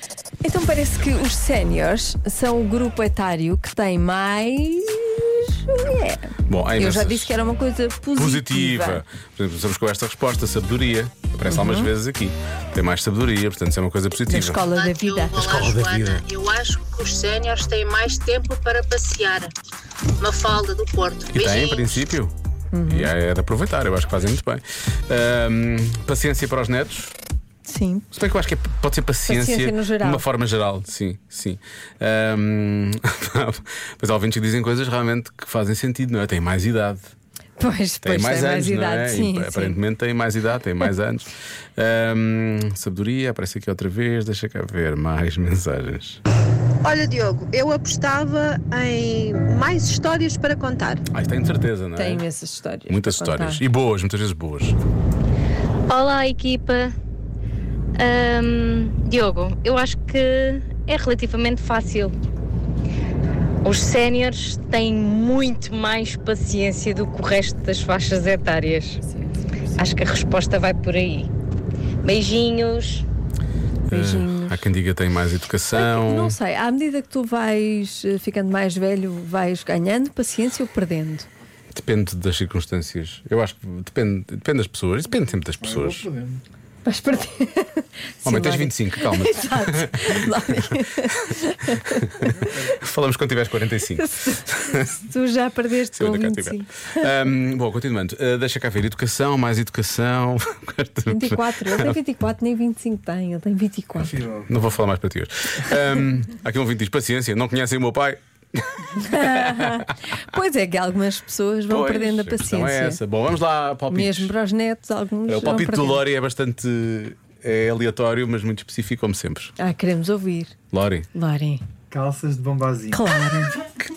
Então parece que os séniores são o grupo etário que tem mais mulher. Bom, há Eu já imensas- disse que era uma coisa positiva. positiva. Uhum. Por exemplo, começamos com esta resposta, sabedoria. Aparece algumas vezes aqui. Tem mais sabedoria, portanto, isso é uma coisa Da positiva. escola da vida. Olá, Joana. Eu acho que os séniores têm mais tempo para passear. Mafalda do Porto. E tem, em Beijinhos. princípio. Uhum. E é de aproveitar, eu acho que fazem muito bem. Ahm, paciência para os netos. Sim. Se bem que eu acho que é- pode ser paciência, Paciência no geral. de uma forma geral, sim, sim. Ahm, mas há ouvintes que dizem coisas realmente que fazem sentido, não é? Tem mais idade. Pois, Tem pois mais tem anos, mais não idade. é? E Sim, ap- sim. aparentemente tem mais idade, tem mais anos. Ahm, sabedoria, aparece aqui outra vez, deixa cá ver mais mensagens. Olha, Diogo, eu apostava em mais histórias para contar. Ah, isto tenho certeza, não é? Tem imensas histórias. Muitas para contar. histórias. E boas, muitas vezes boas. Olá, equipa. Ahm, Diogo, eu acho que é relativamente fácil. Os séniores têm muito mais paciência do que o resto das faixas etárias. Acho que a resposta vai por aí. Beijinhos. Beijinhos. Ah, há quem diga tem mais educação. Não sei, à medida que tu vais eh, ficando mais velho, vais ganhando paciência ou perdendo? Depende das circunstâncias. Eu acho que depende, depende das pessoas. Depende sempre das pessoas. Vais perder. Homem, tens Sim, 25, calma. Lória. Exato. Lória, Falamos quando tiveres 45. se tu já perdeste Se eu com ainda cá tiver. 25. Ahm, bom, continuando. Ah, deixa cá ver. Educação, mais educação. 24, ele tem 24, nem 25 tem, ele tem 24. Não vou falar mais para ti hoje. Ahm, há aqui um ouvinte que diz: paciência, não conhecem o meu pai? Pois é, que algumas pessoas vão Pois, perdendo a questão paciência. É essa. Bom, vamos lá, palpites. Mesmo para os netos, alguns. É, o vão palpite do perdendo. Lori é bastante é aleatório, mas muito específico, como sempre. Ah, queremos ouvir. Lori, Lori. Calças de bombazinho. Claro.